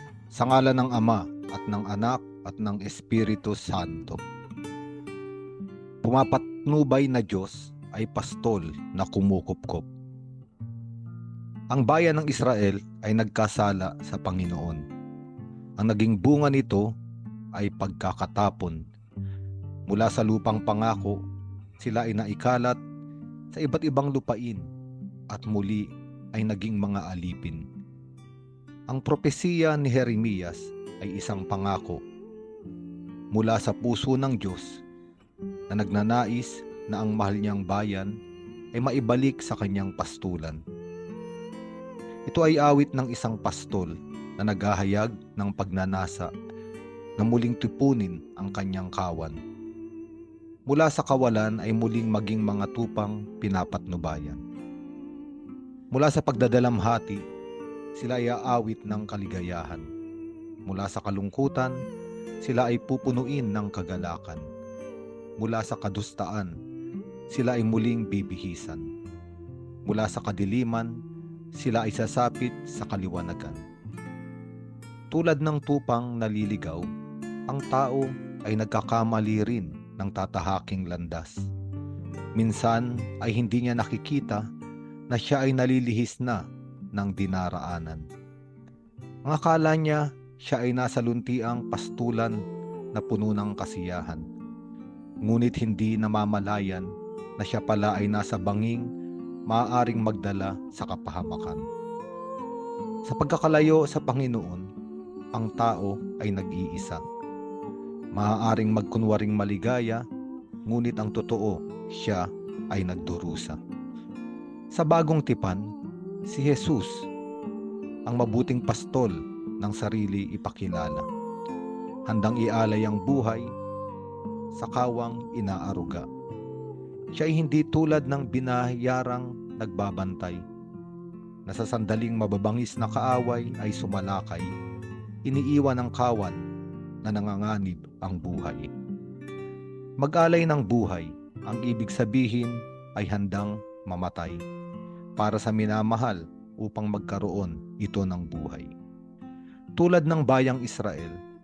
Sa ngala ng Ama at ng Anak at ng Espiritu Santo. Pumapatnubay na Diyos ay pastol na kumukupkop. Ang bayan ng Israel ay nagkasala sa Panginoon. Ang naging bunga nito ay pagkakatapon. Mula sa lupang pangako, sila ay naikalat sa iba't ibang lupain at muli ay naging mga alipin. Ang propesiya ni Jeremias ay isang pangako mula sa puso ng Diyos na nagnanais na ang mahal niyang bayan ay maibalik sa kanyang pastulan. Ito ay awit ng isang pastol na naghahayag ng pagnanasa na muling tipunin ang kanyang kawan. Mula sa kawalan ay muling maging mga tupang pinapatnubayan. Mula sa pagdadalamhati, sila ay aawit ng kaligayahan. Mula sa kalungkutan, sila ay pupunuin ng kagalakan. Mula sa kadustaan, sila ay muling bibihisan. Mula sa kadiliman, sila ay sasapit sa kaliwanagan. Tulad ng tupang naliligaw, ang tao ay nagkakamali rin ng tatahaking landas. Minsan ay hindi niya nakikita na siya ay nalilihis na ng dinaraanan. Ang akala niya siya ay nasa luntiang pastulan na puno ng kasiyahan. Ngunit hindi namamalayan na siya pala ay nasa banging maaaring magdala sa kapahamakan. Sa pagkakalayo sa Panginoon, ang tao ay nag-iisa. Maaaring magkunwaring maligaya, ngunit ang totoo, siya ay nagdurusa. Sa bagong tipan, si Jesus, ang mabuting pastol ng sarili ipakilala. Handang ialay ang buhay sa kawang inaaruga. Siya ay hindi tulad ng binahayarang nagbabantay na sa sandaling mababangis na kaaway ay sumalakay, iniiwan ng kawan na nanganganib ang buhay. Mag-alay ng buhay, ang ibig sabihin ay handang mamatay para sa minamahal upang magkaroon ito ng buhay. Tulad ng bayang Israel,